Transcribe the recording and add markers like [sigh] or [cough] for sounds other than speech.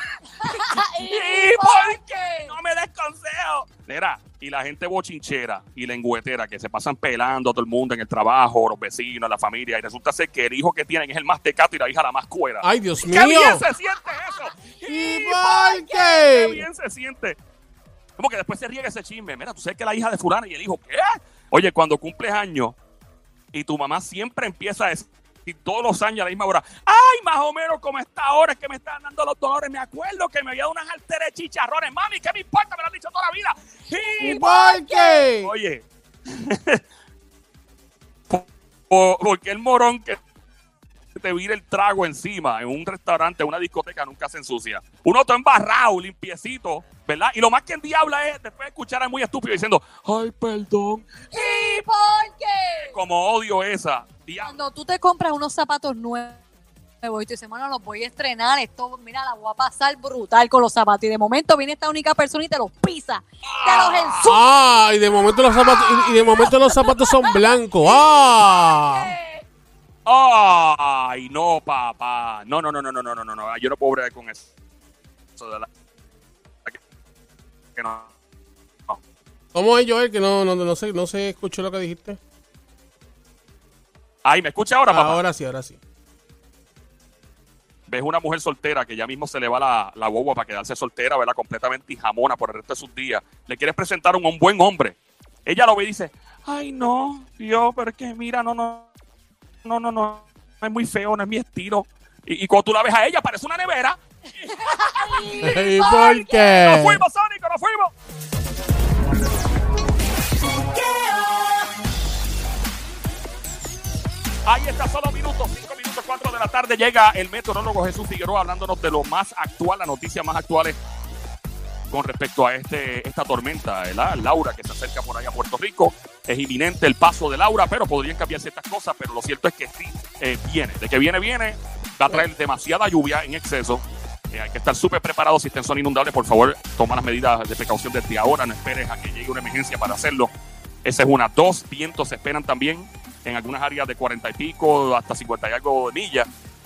¿Y por qué? No me des consejos. Mira, y la gente bochinchera y lengüetera que se pasan pelando a todo el mundo en el trabajo, los vecinos, la familia, y resulta ser que el hijo que tienen es el más tecato y la hija la más cuera. Ay, Dios ¡Qué mío. bien se siente eso! ¿Y ¡Qué por qué? bien se siente! Como que después se riega ese chisme. Mira, tú sabes que la hija de fulana y el hijo, ¿qué? Oye, cuando cumples años y tu mamá siempre empieza a decir todos los años a la misma hora, ay, más o menos como está ahora es que me están dando los dolores. Me acuerdo que me había dado unas alteras de chicharrones. Mami, ¿qué me importa? Me lo han dicho toda la vida. ¿Y ¿Y por qué? Oye, [laughs] por- por- porque el morón que te vira el trago encima en un restaurante, en una discoteca, nunca se ensucia. Uno está embarrado, limpiecito, ¿verdad? Y lo más que en diabla es después de escuchar a muy estúpido diciendo, ay, perdón, ¿Y por qué? como odio esa. Diablo. Cuando tú te compras unos zapatos nuevos y tú dices, mano, los voy a estrenar, esto, mira, la voy a pasar brutal con los zapatos. Y de momento viene esta única persona y te los pisa, te los ensucia. Ah, y de momento los zapatos, y, y de momento los zapatos son blancos. Ah. Ay, no, papá. No, no, no, no, no, no, no, no. Yo no puedo bregar con eso. eso de la... que no. no. ¿Cómo es, Joel? Que no, no, no, se, no se escuchó lo que dijiste. Ay, ¿me escucha ahora, papá? Ahora sí, ahora sí. Ves una mujer soltera que ya mismo se le va la, la boba para quedarse soltera, ¿verdad? Completamente jamona por el resto de sus días. Le quieres presentar a un, un buen hombre. Ella lo ve y dice, ay, no, yo, pero es que mira, no, no, no, no, no, es muy feo, no es mi estilo. Y, y cuando tú la ves a ella, parece una nevera. ¿Y por ¡Nos qué? fuimos, Sónico, nos fuimos! Ahí está, solo minutos, 5 minutos, 4 de la tarde. Llega el meteorólogo Jesús Figueroa hablándonos de lo más actual, las noticias más actuales con respecto a este, esta tormenta, ¿verdad? Laura, que se acerca por ahí a Puerto Rico. Es inminente el paso de Laura, pero podrían cambiar ciertas cosas, pero lo cierto es que sí eh, viene. De que viene, viene. Va a traer demasiada lluvia en exceso. Eh, hay que estar súper preparados si están son inundables. Por favor, toma las medidas de precaución desde ahora. No esperes a que llegue una emergencia para hacerlo. Esa es una. Dos vientos se esperan también en algunas áreas de 40 y pico hasta 50 y algo millas.